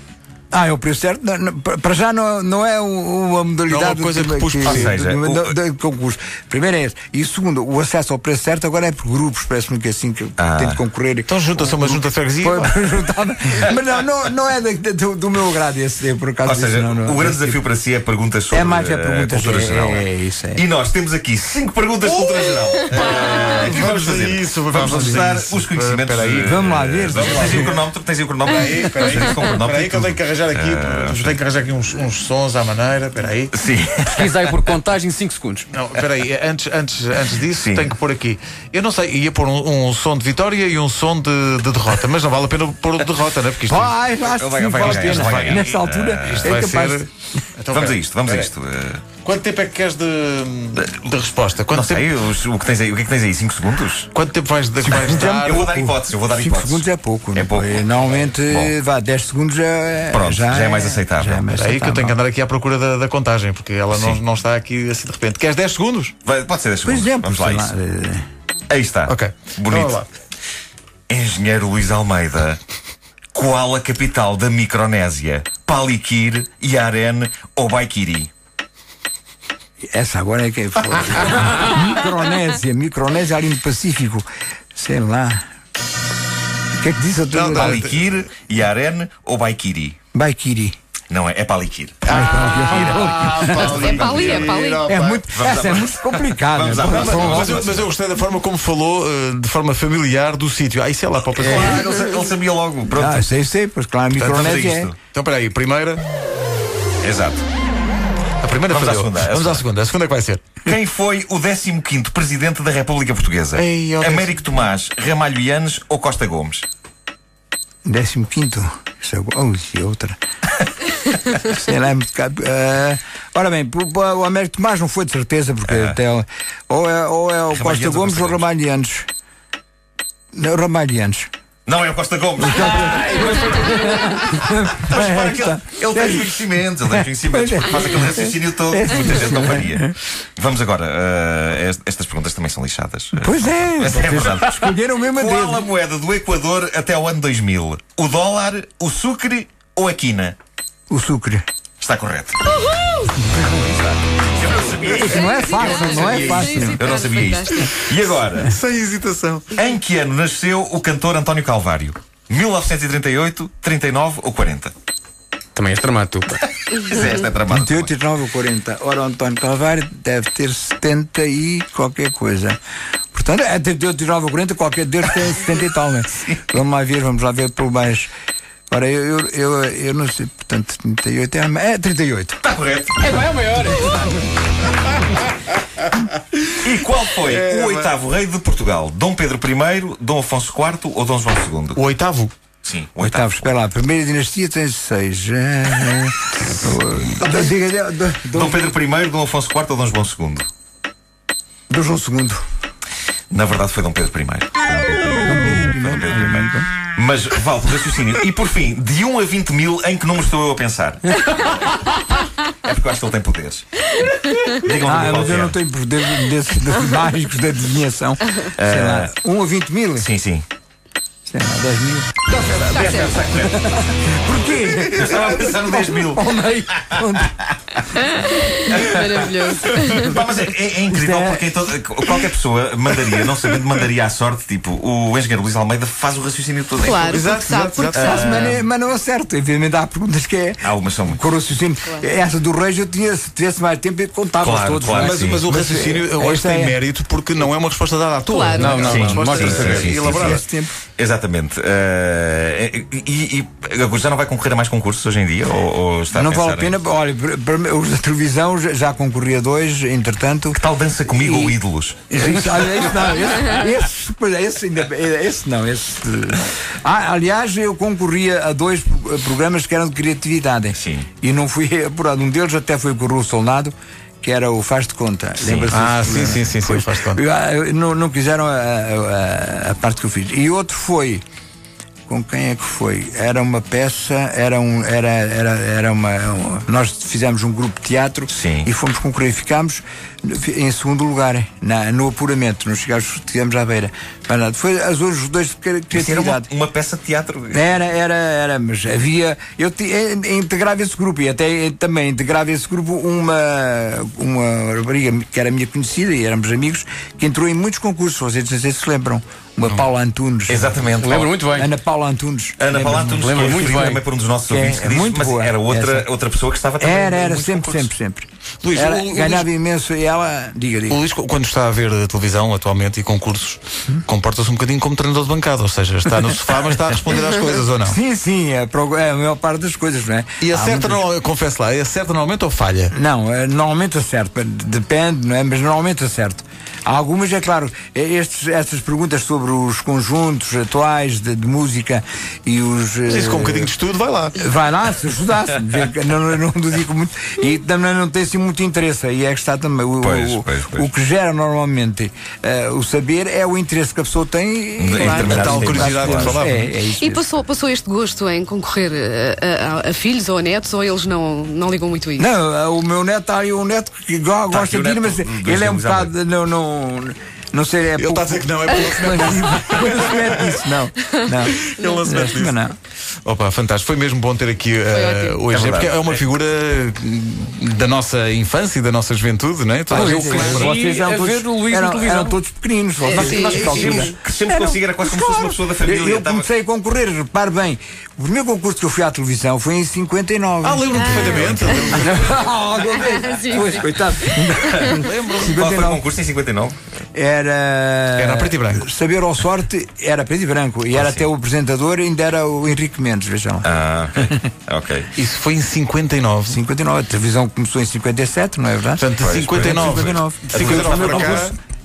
Ah, é o preço certo? Não, não, para para já não, não é um- uma modalidade Não é uma coisa que pus por si. Ou Ah, seja, do- o- do- do concurso. Primeiro é esse. E segundo, o acesso ao preço certo agora é por grupos, parece-me que é assim que Ah. tem de concorrer. Então junta-se a uma junta de freguesia. Foi- foi juntado. Mas não, não, não é da- da- do, do meu grado esse, é por acaso. Ou seja, isso, Ah, não, não. o grande desafio para si é perguntas sobre É mais é eh, perguntas, cultura é- geral. é isso, é. Uh! E nós temos aqui cinco perguntas de cultura geral. Eh, que Vamos a fazer? isso, vamos vamos a ajustar isso. os conhecimentos. Espera aí. eh, Vamos lá ver. Vamos, tens aí o cronómetro, tens aí o cronómetro. Tens com o cronómetro e Peraí que eu tudo. tenho que arranjar aqui, tenho que arranjar aqui uns, uns sons à maneira, peraí. Sim. Pesquisa aí por contagem 5 segundos. Não, peraí, é, antes, antes, antes disso Sim. tenho que pôr aqui. Eu não sei, ia pôr um, um som de vitória e um som de, de derrota, mas não vale a pena pôr o de derrota, não é? Porque isto, Vai, acho que Ele vai- sim, vai vale a ganhar, pena. ele vai ganhar. Ah, Nesta altura isto é vai capaz. ser. de- Então, Vamos a peraí. isto, vamos a Peraí. isto. eh, Quanto tempo é que queres de, de resposta? Quanto Não tempo, sei, os- o que tens aí? O que é que tens aí? 5 segundos? quanto tempo vais, de- vais dar? então, Eu vou dar hipóteses, eu vou dar 5 hipóteses. segundos é pouco. É não pouco. E Normalmente, Bom. vá, 10 segundos já é. Pronto, já é mais aceitável. já é mais É aí que eu tenho que aceitável. andar aqui à procura da, da contagem, porque ela não, Sim. não está aqui assim de repente. Queres 10 segundos? Vai- Pode ser 10 Por segundos. exemplo, vamos lá, a é, sei isso. lá, eh, Aí está. Ok. Bonito. Vamos Então lá. Engenheiro Luís Almeida. Qual a capital da Micronésia? Palikir, Yaren ou Baikiri? Essa agora é que é. foda. Micronésia, Micronésia ali no Pacífico. Sei lá. O que é que diz a Não, tua. não. Palikir, Yaren ou Baikiri? Baikiri. Não é, é Palikir. Ah, É para ali, é para ali. É muito, essa é muito complicada. né? Vamos à Pô, próxima. são- Mas eu, mas eu gostei da forma como falou, eh, de forma familiar, do sítio. Ah, isso é lá para o pessoal. Ah, ele sa- ele sabia logo. Pronto. Ah, sei, sei, pois claro, a Portanto, vamos a Micronésia é. isto. Então, espera aí, primeira. Exato. A primeira Vamos à falhou. segunda, à Vamos segunda. à segunda. A segunda é que vai ser. Quem foi o 15º Presidente da República Portuguesa? Ei, ó, Américo Tomás, Ramalho Yanes ou Costa Gomes? 15. Oh, e outra. Sei lá, é muito caro. Ah, ora bem, pro- pro- o Américo Tomás não foi de certeza, porque até, o- ou, é, ou é o Costa É. ou Gomes Costa ou Gomes? Ramalhianos. Não, Ramalhianos. Não é o Costa Gomes. Mas repara que é, ele, ele tem conhecimentos, ele tem conhecimentos, porque faz aquele raciocínio todo É, que muita gente não faria. Vamos agora, eh, est- estas perguntas também são lixadas. Eh, Pois é, Mas é verdade. escolheram mesmo a Qual a dedo. moeda do Equador até o ano 2000? O dólar, o sucre ou a quina? O sucre. Está correto. Eu não sabia isto. Não é fácil, não é Sim, fácil. Eu não sabia isto. E agora, Sem hesitação. em que ano nasceu o cantor António Calvário? 1938, 39 ou 40? Também és tramado, tu. Esta é tramada. 28, 39, 40. Ora, o António Calvário deve ter 70 e qualquer coisa. Portanto, é 38, 39, 40, qualquer Deus tem 70 e tal, né? Vamos lá ver, vamos lá ver por mais. Ora, eu, eu, eu, eu não sei, portanto, 38 é, a ma- é 38. Está Tá correto. É o maior. E qual foi o oitavo rei de Portugal? Dom Pedro I, Dom Afonso IV ou Dom João II? O oitavo. Sim, o Oitavo, espera lá, a primeira dinastia tem seis. Ah, ah. Do- diga- do- do- Dom Pedro I, Dom Afonso IV ou Dom João II? Do João II. Na verdade foi Dom Pedro I. Foi Dom Pedro I. Mas vale o raciocínio. E por fim, de 1 a 20 mil, em que número estou eu a pensar? É porque eu acho que ele tem poderes. Digam-me Ah, qual mas eu é. não tenho poder desses desses mágicos da adivinhação. É. Sei lá, 1 a 20 mil? Sim, sim. Sei lá, 10 mil. Está certo. Porquê? Eu estava a pensar no 10 mil. Ao meio. Maravilhoso. Pá, mas é, é- é incrível Isto é- porque em todo- qualquer pessoa mandaria, não sabendo, mandaria à sorte, tipo, o engenheiro Luís Almeida faz o raciocínio todo. Claro, Exato, porque sabe, exato, porque exato. sabe. Mas, É. não- mas não acerto. Evidentemente há perguntas que é. Há algumas são muito. Com o raciocínio. é Essa do Reis eu tinha, se tivesse mais tempo, eu contava Claro, todos. claro. não é? Mas, sim. mas o Mas, raciocínio eh, eu acho que esta tem é- mérito porque não é uma resposta dada à toa. Claro. Não, não, Sim, não. Mostra sim, saber. sim, sim, elaborada. sim. Esse tempo. Exatamente. Eh, e, e- e agora já não vai concorrer a mais concursos hoje em dia? Ou, ou está a Não vale pensar a em- pena. Olha, para- para- os da televisão já, já concorri a dois, entretanto. Tal dança comigo E- ou ídolos? Isso, olha, esse não, esse, esse, pois é, esse ainda- esse não, esse. Ah, aliás, eu concorria a dois pro- programas que eram de criatividade. Sim. E não fui apurado. Um deles até foi com o Rulo Soldado, que era o Faz de Conta. Lembra-se Ah, desse sim, sim, sim, sim, Pois. faz conta. Eu, ah, eu- não, não quiseram a, a- a- a parte que eu fiz. E outro foi. Com quem é que foi? Era uma peça, era um. Era, era, era uma, um- nós fizemos um grupo de teatro Sim. e fomos concorrer. Ficámos em segundo lugar, na- no apuramento, não chegámos, estivemos à beira. Mas nada, foi Azores os dois de cri- Isso Era uma, criatividade. uma peça de teatro. Era, era, era, mas havia. Eu ti- eh, integrava esse grupo e até eh, também integrava esse grupo uma, uma rapariga que era minha conhecida e éramos amigos, que entrou em muitos concursos, vocês não sei se se lembram. Uma Paula Antunes. Exatamente. Lembro muito bem. Ana Paula Antunes. Ana Palanto nos lembro muito bem. também por um dos nossos É, ouvintes que é disse, muito mas boa era outra, essa. outra pessoa que estava também. Era, em era, muitos sempre, concursos. sempre, sempre. Luís, Era- o- o Luís- ganhava imenso e ela. Diga, diga. O Luís, quando está a ver a televisão atualmente e concursos, comporta-se um bocadinho como treinador de bancada, ou seja, está no sofá, mas está a responder às coisas ou não. Sim, sim, é, pro- é a maior parte das coisas, não é? E Há acerta, muitas- no- eu confesso lá, e acerta normalmente ou falha? Não, eh, normalmente acerto, depende, não é? Mas normalmente acerto. Há algumas, é claro, eh, estes, estas perguntas sobre os conjuntos atuais de, de música e os. Mas isso com um eh, bocadinho de estudo, vai lá. Vai lá, se ajudasse, vê que não, não, não dedico muito e também não tem assim muito interesse. Aí é que está também. O, Pois, o, pois, pois. o que gera normalmente eh, o saber é o interesse que a pessoa tem Em determinados A tal temas, curiosidade claro. que falava. É, é isso. E mesmo. passou, passou este gosto em concorrer eh, a, a- a- a filhos ou a netos, ou eles não, não ligam muito a isso? Não, eh, o meu neto, há aí um neto que go- Tá, gosta e o de ir, neto mas dos ele é um Domingos à bocado. Não, não, não sei, é Ele está a dizer que não, é para Mas não se mete nisso, não. não. Ele não se mete nisso. Mas não. Opa, fantástico. Foi mesmo bom ter aqui eh, ótimo. o É Egé, porque verdade. é uma figura eh, da nossa infância e da nossa juventude, não é? Toda a Mas eu gente se cresci- lembra. Vocês eram a todos, ver o Luís na eram, televisão. eram todos pequeninos. Vocês, Sim, Nós sim, crescemos, crescemos consigo, era quase como se fosse uma pessoa da família. Eu, eu estava- comecei a concorrer, repare bem, o primeiro concurso que eu fui à televisão foi em 59. Ah, lembro-me perfeitamente. Ah, Sim. pois, coitado. lembro-me. Qual foi o 59. concurso em 59? Era. Era a preto e branco. Saber ou sorte era preto e branco. E era até o apresentador, ainda era o Henrique Mendes, vejam. Ah, ok. ok. Isso foi em 59. 59, a televisão começou em 57, não é verdade? Portanto, de Pois, 59. 59. De 59 para cá,